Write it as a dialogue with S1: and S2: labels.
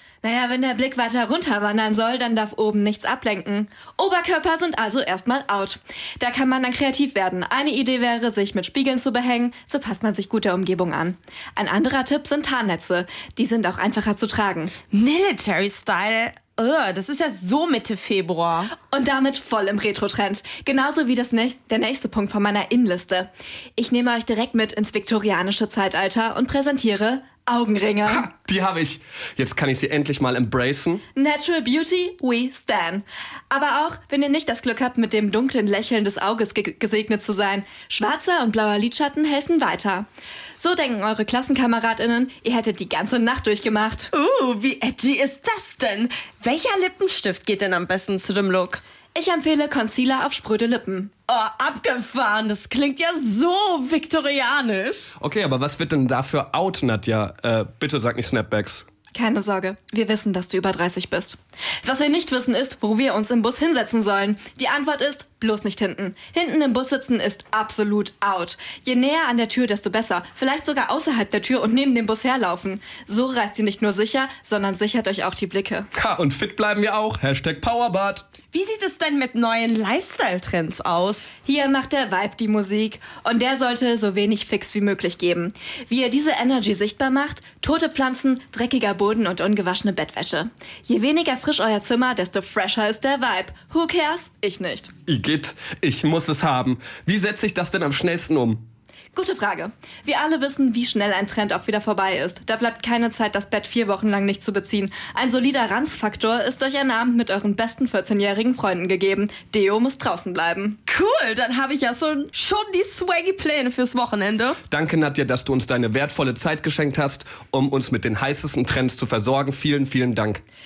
S1: Naja, wenn der Blick weiter runter wandern soll, dann darf oben nichts ablenken. Oberkörper sind also erstmal out. Da kann man dann kreativ werden. Eine Idee wäre, sich mit Spiegeln zu behängen, so passt man sich gut der Umgebung an. Ein anderer Tipp sind Tarnnetze. Die sind auch einfacher zu tragen.
S2: Military Style. Das ist ja so Mitte Februar.
S1: Und damit voll im Retro-Trend. Genauso wie das nächst, der nächste Punkt von meiner Innenliste. Ich nehme euch direkt mit ins viktorianische Zeitalter und präsentiere Augenringe.
S3: Ha, die habe ich. Jetzt kann ich sie endlich mal embracen.
S1: Natural Beauty, we stand. Aber auch, wenn ihr nicht das Glück habt, mit dem dunklen Lächeln des Auges ge gesegnet zu sein. Schwarzer und blauer Lidschatten helfen weiter. So denken eure KlassenkameradInnen, ihr hättet die ganze Nacht durchgemacht.
S2: Uh, wie edgy ist das denn? Welcher Lippenstift geht denn am besten zu dem Look?
S1: Ich empfehle Concealer auf spröde Lippen.
S2: Oh, abgefahren. Das klingt ja so viktorianisch.
S3: Okay, aber was wird denn dafür out, Nadja? Äh, bitte sag nicht Snapbacks.
S1: Keine Sorge, wir wissen, dass du über 30 bist. Was wir nicht wissen ist, wo wir uns im Bus hinsetzen sollen. Die Antwort ist bloß nicht hinten. Hinten im Bus sitzen ist absolut out. Je näher an der Tür, desto besser. Vielleicht sogar außerhalb der Tür und neben dem Bus herlaufen. So reist ihr nicht nur sicher, sondern sichert euch auch die Blicke.
S3: Ha, und fit bleiben wir auch. Hashtag Powerbad.
S2: Wie sieht es denn mit neuen Lifestyle-Trends aus?
S1: Hier macht der Vibe die Musik und der sollte so wenig Fix wie möglich geben. Wie ihr diese Energy sichtbar macht, tote Pflanzen, dreckiger Boden und ungewaschene Bettwäsche. Je weniger frisch euer Zimmer, desto fresher ist der Vibe. Who cares? Ich nicht.
S3: Igitt, ich muss es haben. Wie setze ich das denn am schnellsten um?
S1: Gute Frage. Wir alle wissen, wie schnell ein Trend auch wieder vorbei ist. Da bleibt keine Zeit, das Bett vier Wochen lang nicht zu beziehen. Ein solider Ranzfaktor ist euch einen Abend mit euren besten 14-jährigen Freunden gegeben. Deo muss draußen bleiben.
S2: Cool, dann habe ich ja so schon die swaggy Pläne fürs Wochenende.
S3: Danke, Nadja, dass du uns deine wertvolle Zeit geschenkt hast, um uns mit den heißesten Trends zu versorgen. Vielen, vielen Dank.